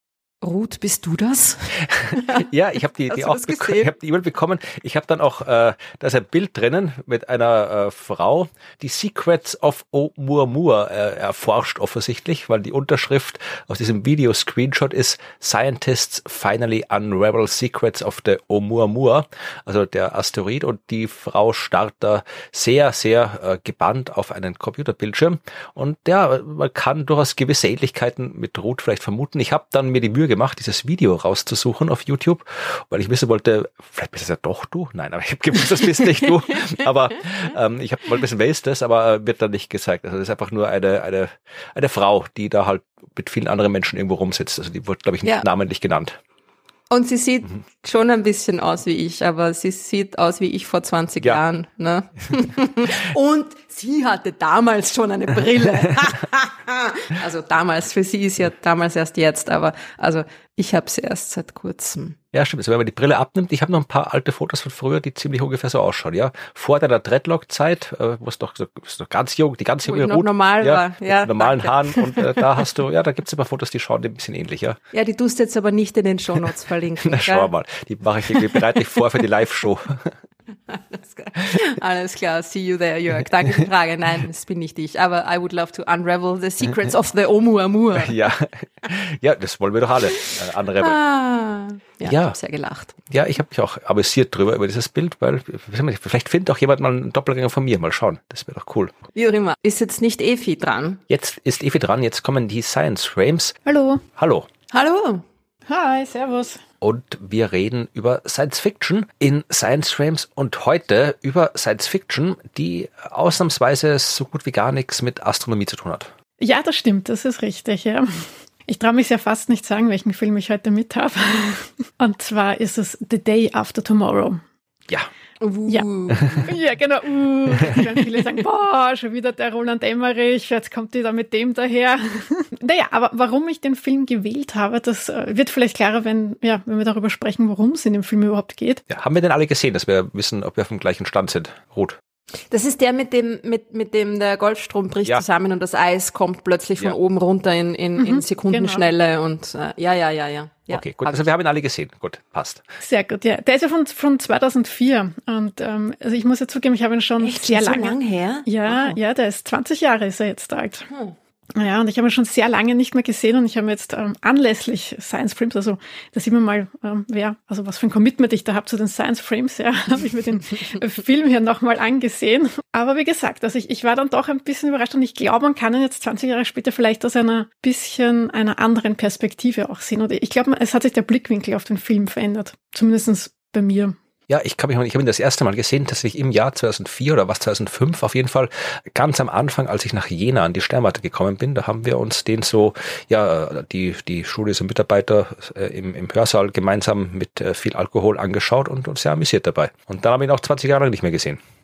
Ruth, bist du das? Ja, ich habe die, die auch ich hab die E-Mail bekommen. Ich habe dann auch, äh, da ist ein Bild drinnen mit einer äh, Frau, die Secrets of Oumuamua äh, erforscht offensichtlich, weil die Unterschrift aus diesem Video-Screenshot ist Scientists finally unravel secrets of the Oumuamua, also der Asteroid und die Frau starrt da sehr, sehr äh, gebannt auf einen Computerbildschirm und ja, man kann durchaus gewisse Ähnlichkeiten mit Ruth vielleicht vermuten. Ich habe dann mir die Mühe gemacht, dieses Video rauszusuchen auf YouTube, weil ich wissen wollte, vielleicht bist es ja doch du. Nein, aber ich habe gewusst, das bist nicht du. Aber ähm, ich habe mal ein bisschen, wer ist das, aber äh, wird dann nicht gezeigt. Also das ist einfach nur eine, eine, eine Frau, die da halt mit vielen anderen Menschen irgendwo rumsitzt. Also die wurde, glaube ich, nicht Ja. namentlich genannt. Und sie sieht schon ein bisschen aus wie ich, aber sie sieht aus wie ich vor 20 Ja. Jahren. Ne? Und sie hatte damals schon eine Brille. also damals, für sie ist ja damals erst jetzt, aber also ich habe sie erst seit kurzem. Ja, stimmt. Also wenn man die Brille abnimmt, ich habe noch ein paar alte Fotos von früher, die ziemlich ungefähr so ausschauen, ja. Vor deiner Dreadlock-Zeit, äh, wo es ist doch ganz jung, die ganz junge noch Ruth, normal ja, war. Ja, mit normalen danke. Haaren und äh, da hast du, ja, da gibt's immer Fotos, die schauen dir ein bisschen ähnlich, ja. Ja, die tust du jetzt aber nicht in den Shownotes verlinken. Na, schau mal, die mache ich irgendwie bereite ich vor für die Live-Show. Alles klar. Alles klar, see you there, Jörg. Danke für die Frage. Nein, das bin nicht ich, aber I would love to unravel the secrets of the Oumuamua. ja, ja, das wollen wir doch alle. Äh, andere. Ah, ja, Ja. Ich habe sehr gelacht. Ja, ich habe mich auch amüsiert drüber über dieses Bild, weil vielleicht findet auch jemand mal einen Doppelgänger von mir. Mal schauen, das wäre doch cool. Wie auch immer. Ist jetzt nicht Efi dran? Jetzt ist Evi dran, jetzt kommen die Science Frames. Hallo. Hallo. Hallo. Hi, servus. Und wir reden über Science Fiction in Science Frames und heute über Science Fiction, die ausnahmsweise so gut wie gar nichts mit Astronomie zu tun hat. Ja, das stimmt, das ist richtig, ja. Ich traue mich ja fast nicht sagen, welchen Film ich heute mit habe. Und zwar ist es The Day After Tomorrow. Ja, Uh. Ja. Ja, genau. Uh, dann viele sagen, boah, schon wieder der Roland Emmerich, jetzt kommt die da mit dem daher. Naja, aber warum ich den Film gewählt habe, das äh, wird vielleicht klarer, wenn, ja, wenn wir darüber sprechen, worum es in dem Film überhaupt geht. ja. Haben wir denn alle gesehen, dass wir wissen, ob wir auf dem gleichen Stand sind? Ruth. Das ist der mit dem, mit, mit dem der Golfstrom bricht Ja. zusammen und das Eis kommt plötzlich von Ja. oben runter in, in, in Mhm, Sekundenschnelle und äh, ja, ja, ja, ja. ja okay, gut. Also wir haben ihn alle gesehen. Gut, passt. Sehr gut, ja. Der ist ja von, von 2004 und ähm, also ich muss ja zugeben, ich habe ihn schon Echt sehr so lange. lang her? Ja, Wow. ja, der ist 20 Jahre ist er jetzt alt. Hm. Ja, und ich habe ihn schon sehr lange nicht mehr gesehen und ich habe jetzt ähm, anlässlich Science Frames, also da sieht man mal, ähm, wer, also was für ein Commitment ich da habe zu den Science Frames, ja, habe ich mir den äh, Film hier nochmal angesehen. Aber wie gesagt, also ich, ich war dann doch ein bisschen überrascht und ich glaube, man kann ihn jetzt 20 Jahre später vielleicht aus einer bisschen einer anderen Perspektive auch sehen. Oder ich glaube, es hat sich der Blickwinkel auf den Film verändert. Zumindestens bei mir. Ja, ich kann mich, ich habe ihn das erste Mal gesehen, tatsächlich im Jahr 2004 oder was 2005 auf jeden Fall ganz am Anfang, als ich nach Jena an die Sternwarte gekommen bin, da haben wir uns den so, ja, die die Schule so Mitarbeiter äh, im, im Hörsaal gemeinsam mit äh, viel Alkohol angeschaut und uns sehr amüsiert dabei. Und dann habe ich ihn auch 20 Jahre lang nicht mehr gesehen.